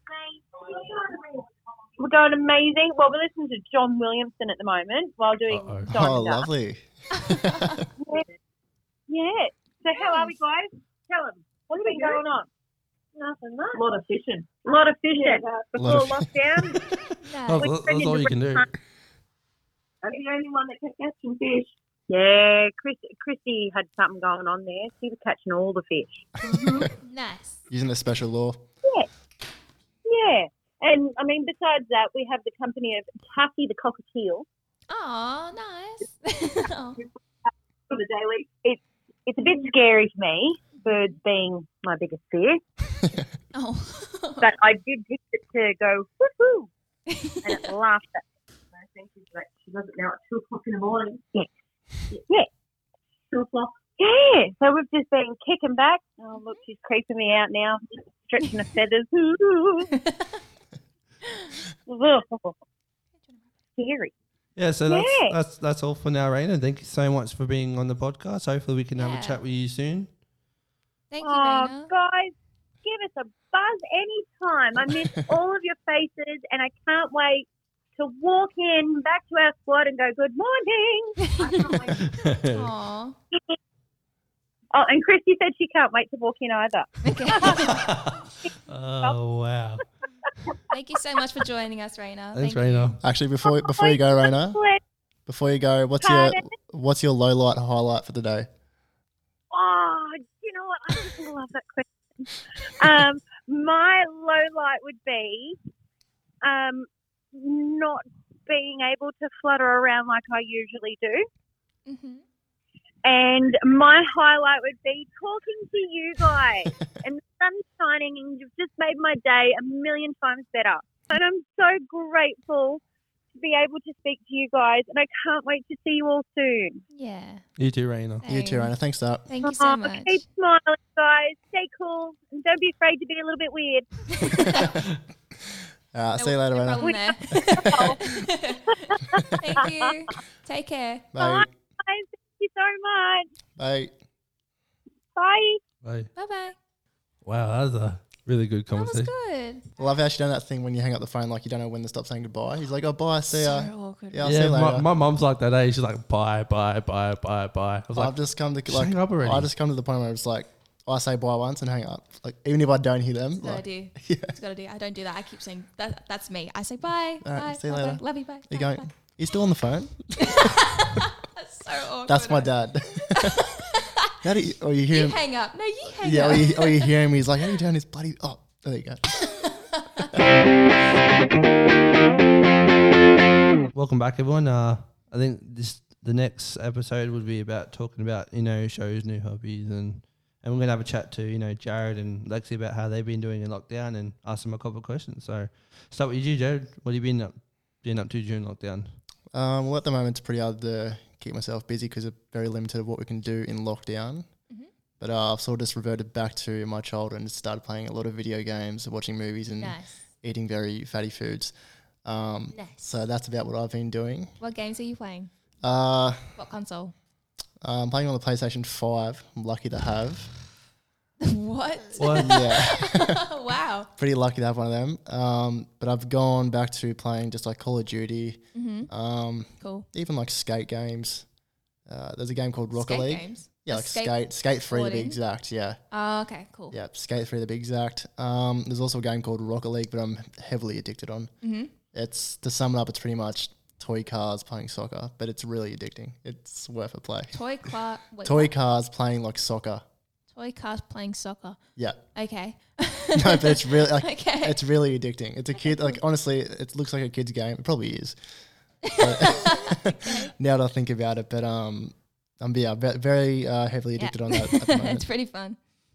We're going amazing. Well, we're listening to John Williamson at the moment while doing Uh-oh. John. oh, lovely. Yeah. So how are we, Nice. guys? Tell them what's been going on. Nothing much. A lot of fishing. A lot of fishing before Lot of- lockdown. Yeah. Oh, Which that's bring in all the you can do. restaurant. I'm the only one that can catch some fish. yeah, Chris, Chrissy had something going on there. She was catching all the fish. nice. Using the special law. Yeah. And I mean, besides that, we have the company of Taffy the cockatiel. Oh, nice. oh, For the daily. It's a bit scary for me, birds being my biggest fear. oh. But I did pick it to go woohoo, and it laughed at. No, thank you for that. She does it now at 2 o'clock in the morning. Yeah. Yeah. Yeah. 2 o'clock. Yeah, so we've just been kicking back. Oh look, she's creeping me out now, stretching her feathers. scary. Yeah, so that's, Yeah. that's that's all for now, Raina. Thank you so much for being on the podcast. Hopefully, we can have Yeah. a chat with you soon. Thank you, Oh Raina. guys, give us a buzz anytime. I miss all of your faces, and I can't wait to walk in back to our squad and go good morning. Aw. Oh, and Christy said she can't wait to walk in either. Okay. oh wow! Thank you so much for joining us, Raina. Thanks, Thank you. Raina. Actually, before before you go, Raina, Let's before you go, what's your Pardon? what's your low light highlight for the day? Oh, you know what? I just love that question. Um, my low light would be um, not being able to flutter around like I usually do. Mm-hmm. And my highlight would be talking to you guys. and the sun's shining, and you've just made my day a million times better. And I'm so grateful to be able to speak to you guys. And I can't wait to see you all soon. Yeah. You too, Raina. You too, same. Raina. Thanks, that. Thank you so Aw, much. Oh, Keep smiling, guys. Stay cool. And don't be afraid to be a little bit weird. All right, No- see you later, no Raina. problem there. Thank you. Take care. Bye. Guys, thank you so much. Bye. Bye. Bye. Bye bye. Wow, that was a really good That was conversation. good. I love how she done that thing when you hang up the phone, like you don't know when to stop saying goodbye. He's like, oh, bye, see ya. So awkward. Yeah, I'll see Yeah, you my, later. my mom's like that. Eh? She's like, bye, bye, bye, bye, bye. I was like, I've just come to just like, hang up already. I just come to the point where it's like, I say bye once and hang up. Like even if I don't hear them, That's what I like, do. yeah. That's what I do. I don't do that. I keep saying that. That's me. I say bye. All right, bye. see you bye, bye, later. Love you. Bye. bye, you going? bye. You still on the phone? That's so awkward. That's my dad. how do you, or you hear You him? hang up. No, you hang Yeah, up. or you, or you hear him? He's like, how do you turn this bloody? Oh, there you go. Welcome back, everyone. Uh, I think this the next episode would be about talking about you know shows, new hobbies, and and we're gonna have a chat to you know Jared and Lexi about how they've been doing in lockdown and ask them a couple of questions. So start with you, Jared. What have you been up been up to during lockdown? Um, well, at the moment, it's pretty hard to keep myself busy because of very limited of what we can do in lockdown. Mhm. But uh, I've sort of just reverted back to my childhood and started playing a lot of video games, watching movies, and Nice. eating very fatty foods. Um, Nice. So that's about what I've been doing. What games are you playing? Uh, What console? I'm playing on the PlayStation 5. I'm lucky to have. what? Well, Yeah, wow. pretty lucky to have one of them. Um, but I've gone back to playing just like Call of Duty, Mm-hmm. um, Cool. even like skate games. Uh, there's a game called Rocket Skate League. games. Yeah, Uh, like skate, skate, free to be skateboarding. exact. Yeah, Oh, okay. Cool. yeah, skate free to be exact. Um, there's also a game called Rocket League, but I'm heavily addicted on. Mm-hmm. It's to sum it up, it's pretty much toy cars playing soccer, but it's really addicting. It's worth a play. Toy car. Wait, Toy cars playing like soccer. Toy cars playing soccer. Yeah, Okay. no, but it's really like Okay. it's really addicting. It's a kid like honestly, it looks like a kid's game. It probably is. But now that I think about it, but um, I'm yeah, ve- very uh, heavily addicted on that at the it's moment. pretty fun.